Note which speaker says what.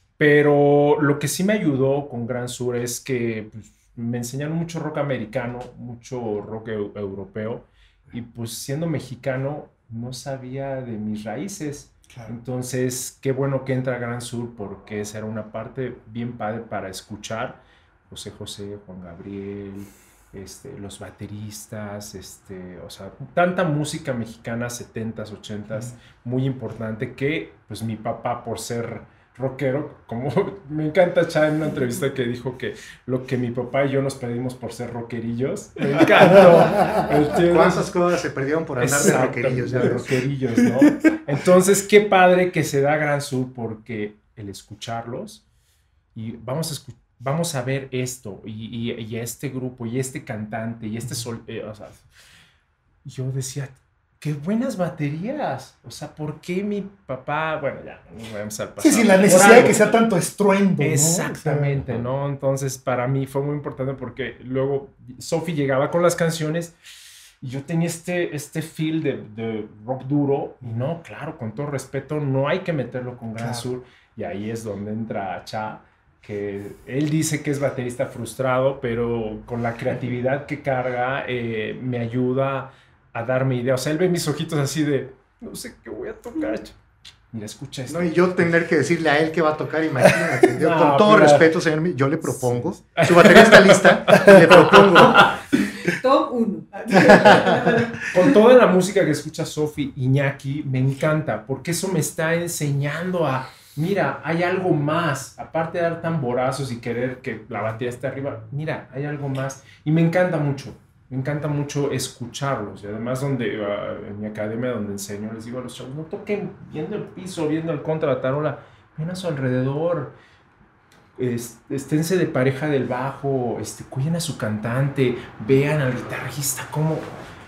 Speaker 1: Pero lo que sí me ayudó con Gran Sur es que pues, me enseñaron mucho rock americano, mucho rock europeo. Y pues siendo mexicano, no sabía de mis raíces. Entonces, qué bueno que entra Gran Sur porque esa era una parte bien padre para escuchar. José José, Juan Gabriel, este, los bateristas, este, o sea, tanta música mexicana, 70s, 80s, muy importante que pues mi papá por ser rockero, como me encanta Chá en una entrevista que dijo que lo que mi papá y yo nos perdimos por ser rockerillos. Me encanta.
Speaker 2: ¿Cuántas cosas se perdieron por andar de rockerillos?
Speaker 1: De rockerillos, ¿no? Entonces, qué padre que se da Gran Sur porque el escucharlos y vamos a vamos a ver esto y, y, este grupo y este cantante y este sol, eh, o sea, yo decía, qué buenas baterías. O sea, ¿por qué mi papá? Bueno, ya, no vamos al
Speaker 3: pasado. Sí, sí, la necesidad de que sea tanto estruendo.
Speaker 1: Exactamente, ¿no? Entonces, para mí fue muy importante porque luego Sophie llegaba con las canciones y yo tenía este, este feel de, rock duro. Y no, claro, con todo respeto, no hay que meterlo con Gran Sur. Y ahí es donde entra Cha que él dice que es baterista frustrado, pero con la creatividad que carga eh, me ayuda a darme idea. O sea, él ve mis ojitos así de, no sé qué voy a tocar. Mira, escucha esto.
Speaker 2: No, y yo tener que decirle a él qué va a tocar, imagínate. con todo respeto, señor, yo le propongo. Su batería está lista, le propongo.
Speaker 4: Top 1.
Speaker 1: con toda la música que escucha Sofi Iñaki, me encanta, porque eso me está enseñando a, mira, hay algo más. Aparte de dar tamborazos y querer que la batería esté arriba, mira, hay algo más. Y me encanta mucho me encanta mucho escucharlos. Y además, donde ah, en mi academia donde enseño, les digo a los chavos, no toquen viendo el piso, viendo el contra la tarola, ven a su alrededor. esténse de pareja del bajo, este, cuiden a su cantante, vean al guitarrista, como,